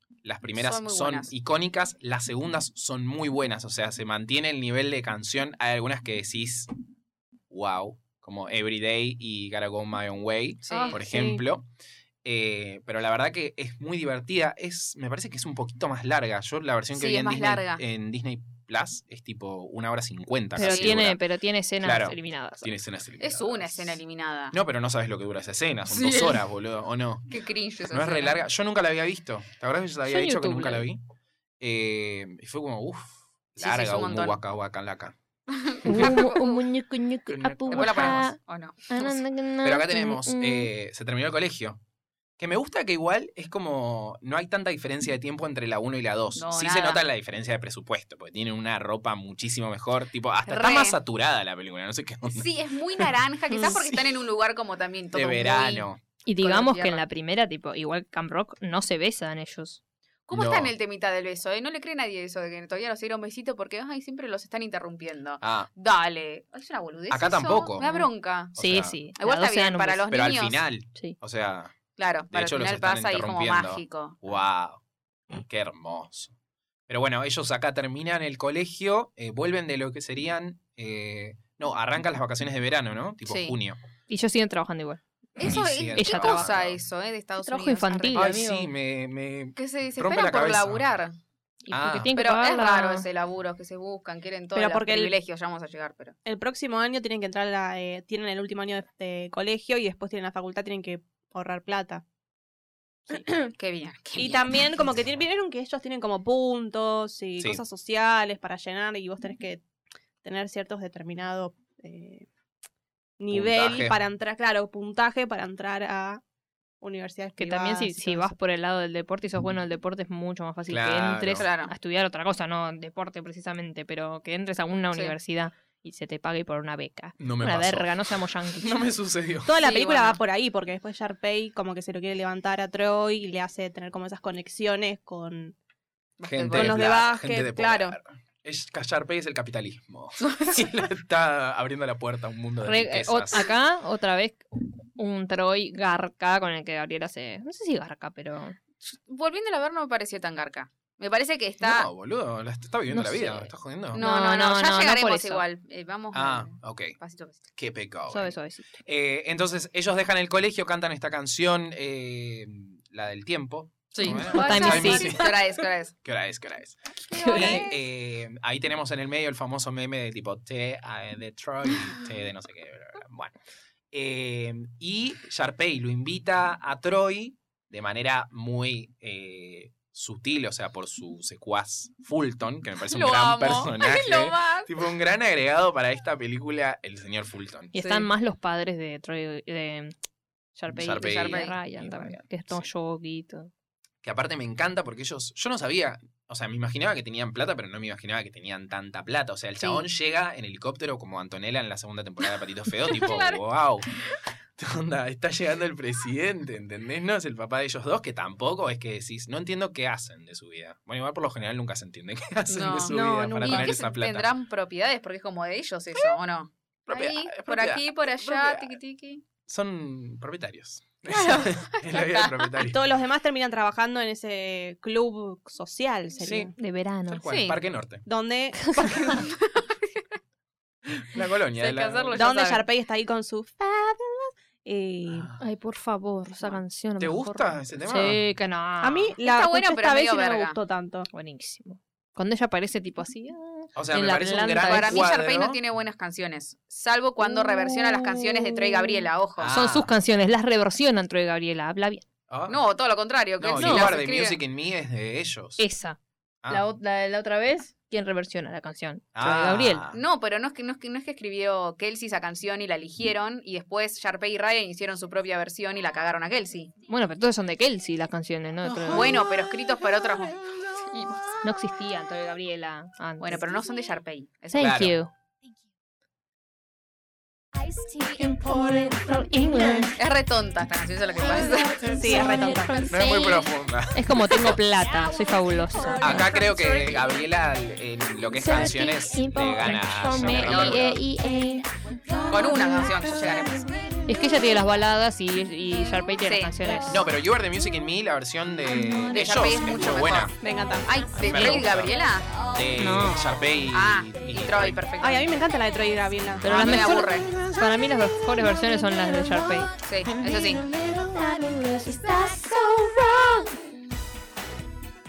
las primeras Son son, muy buenas. icónicas, las segundas son muy buenas. O sea, se mantiene el nivel de canción. Hay algunas que decís, wow, como Everyday y Gotta Go My Own Way, Ah, Sí. por sí. ejemplo. Eh, pero la verdad que es muy divertida. Es, me parece que es un poquito más larga. Yo la versión que Sí, vi es en más Disney, larga. en Disney Plus es tipo una hora cincuenta. Pero casi tiene, dura. pero tiene escenas Claro. eliminadas. Tiene escenas es una eliminadas. escena eliminada. No, pero no sabes lo que dura esa escena. Son Sí. dos horas, boludo, ¿o no? Qué cringe esa No es re escena. larga. Yo nunca la había visto. ¿Te acuerdas que yo te había en dicho que YouTube nunca la la vi. vi? Eh, y fue como, uff, Sí, sí, es larga, un como montón. guaca, guaca, laca. Un- un muñeco, ñuco, Después la apu, Después la ajá. ponemos. ¿O no? Ah, na, na, na, Pero acá mm, tenemos, mm. eh, se terminó el colegio. Que me gusta que igual es como. No hay tanta diferencia de tiempo entre la 1 y la 2. No, sí se nada. nota la diferencia de presupuesto, porque tienen una ropa muchísimo mejor. Tipo, hasta está Re. más saturada la película, no sé qué onda. Sí, es muy naranja, quizás porque Sí. están en un lugar como también todo de muy- verano. Y Color digamos que en tierra. la primera, tipo, igual Camp Rock no se besan ellos. ¿Cómo No. está en el temita del beso? Eh? No le cree nadie eso de que todavía no se dieron besito porque ay, siempre los están interrumpiendo. Ah, Dale. Es una boludez. Acá eso? tampoco. Me da bronca. O sí, sea, sí. Igual las dos está se bien, dan un para beso. los pero al niños- final. Sí. O sea, Claro, para hecho, el los final están pasa y es como interrumpiendo. mágico. wow. Qué hermoso. Pero bueno, ellos acá terminan el colegio, eh, vuelven de lo que serían. eh, no, arrancan las vacaciones de verano, ¿no? Tipo Sí. junio. Y ellos siguen trabajando igual. Eso Y es, siguen ¿qué trabajando. cosa eso, eh, de Estados Trabajo Unidos? infantil. Arre- Ay, amigo. sí, me, me- Que se Rompe desesperan la por cabeza. laburar. Y Ah. porque tienen que Pero pagar es la- raro ese laburo que se buscan, quieren todos Pero los porque el- privilegios, ya vamos a llegar, pero. El próximo año tienen que entrar a la, eh, tienen el último año de, de colegio y después tienen la facultad, tienen que ahorrar plata. Qué bien. qué Y bien. también como que tienen, vieron que ellos tienen como puntos y Sí. cosas sociales para llenar y vos tenés que tener ciertos determinados eh, nivel Puntaje. para entrar, claro, puntaje para entrar a universidades Que privadas también y si, si todo vas eso. por el lado del deporte y sos bueno del deporte es mucho más fácil Claro. que entres Claro. a estudiar otra cosa, no deporte precisamente, pero que entres a una Sí. universidad y se te pague por una beca. no me una pasó. verga, no seamos yanquis. No me sucedió. Toda la Sí, película bueno. va por ahí, porque después Sharpay como que se lo quiere levantar a Troy y le hace tener como esas conexiones con... Gente Con los de bla- básquet, gente de claro. poder. Es, Sharpay es el capitalismo. Sí, le está abriendo la puerta a un mundo de Re- eh, o- riquezas. acá, otra vez, un Troy garca con el que Gabriela se... No sé si garca, pero... Volviéndola a ver no me pareció tan garca. Me parece que está. No, boludo, la- está viviendo No la vida, sé. ¿me estás jodiendo? No, no, no, no, ya no, no por llegaremos eso. igual. Eh, vamos Ah, eh, ok. pasito a pasito. Qué pecado. Suave, suavecito. Eh, entonces, ellos dejan el colegio, cantan esta canción, eh, la del tiempo. Sí. ¿Cómo era? Time Ay, ya Time sí. is- ¿Qué hora es? ¿Qué hora es? ¿Qué hora es? ¿Qué hora es? ¿Qué hora Y es? eh, ahí tenemos en el medio el famoso meme de tipo T eh, de Troy, T de no sé qué. bla, bla, bla. Bueno. Eh, y Sharpay lo invita a Troy de manera muy eh, sutil, o sea, por su secuaz Fulton, que me parece un Lo gran amo. personaje. Lo más. Tipo, un gran agregado para esta película, el señor Fulton. Sí. Y están más los padres de Troy... De... Sharpay, y Sharpay de y Ryan también, Ryan, que es todo sí. yogi y todo. Que aparte me encanta porque ellos, yo no sabía, o sea, me imaginaba que tenían plata, pero no me imaginaba que tenían tanta plata. O sea, el Sí. chabón llega en helicóptero como Antonella en la segunda temporada de Patito Feo, tipo, Claro. wow. Onda, está llegando el presidente, ¿entendés? No es el papá de ellos dos, que tampoco es que decís, no entiendo qué hacen de su vida. Bueno, igual por lo general nunca se entiende qué hacen No. de su No, vida para nunca. ¿Y tener qué esa se- plata. tendrán propiedades? Porque es como de ellos eso, ¿o no? Propiedades, Ahí, por propiedades. aquí, por allá, propiedades. tiqui tiqui. Son propietarios. Claro. es la vida de propietario. Todos los demás terminan trabajando en ese club social, sería. Sí. De verano. Tal cual, Sí. Parque Norte. Donde, La colonia. Sé de que la- hacerlo ya donde saben. Sharpay está ahí con su fabulous, eh, y- Ay, por favor, esa Bueno. canción. ¿Te mejor. gusta ese tema? Sí, que no. A A mí la Está buena, escuché pero esta es vez medio y no me verga. gustó tanto. Buenísimo. Cuando ella aparece tipo así. ah, O sea, en me la parece un planta. gran Para mí cuadro. Sharpay no tiene buenas canciones, salvo cuando reversiona las canciones de Troy Gabriela, ojo. Ah. Son sus canciones, las reversionan Troy Gabriela, habla bien. Ah. No, todo lo contrario, que No, él You sí las Are the escribe. Music in Me es de ellos. Esa. Ah. La, ot- la- la otra vez, ¿quién reversiona la canción? Ah. Troy Gabriel. No, pero no es que no es que no es que escribió Kelsey esa canción y la eligieron y después Sharpay y Ryan hicieron su propia versión y la cagaron a Kelsey. Bueno, pero todas son de Kelsey las canciones, ¿no? de Troy Gabriel. Bueno, pero escritos para otros. No existía Troy Gabriela. antes. Bueno, pero no son de Sharpay. Es- Thank Claro. you. Iced tea imported from England. Es re tonta esta canción, eso es lo que pasa. Sí, Sí, es re tonta. No es muy profunda. Es como tengo plata, soy fabulosa. Acá creo que Gabriela, en lo que es canciones, le gana a Sharpay. E Con una canción ya llegaremos. Es que ella tiene las baladas y, y Sharpay tiene Sí. las canciones. No, pero You Are the Music in Me, la versión de, de ellos, Sharpay es es muy mucho buena. Me encanta. Ay, de Me Troy y gusta. Gabriela. De No. Sharpay y, Ah, y Troy, perfecto. Ay, a mí me encanta la de Troy Gabriela. Pero Ah, las me mejores- aburre. Para mí las mejores versiones son las de Sharpay. Sí, eso sí. Is that so wrong?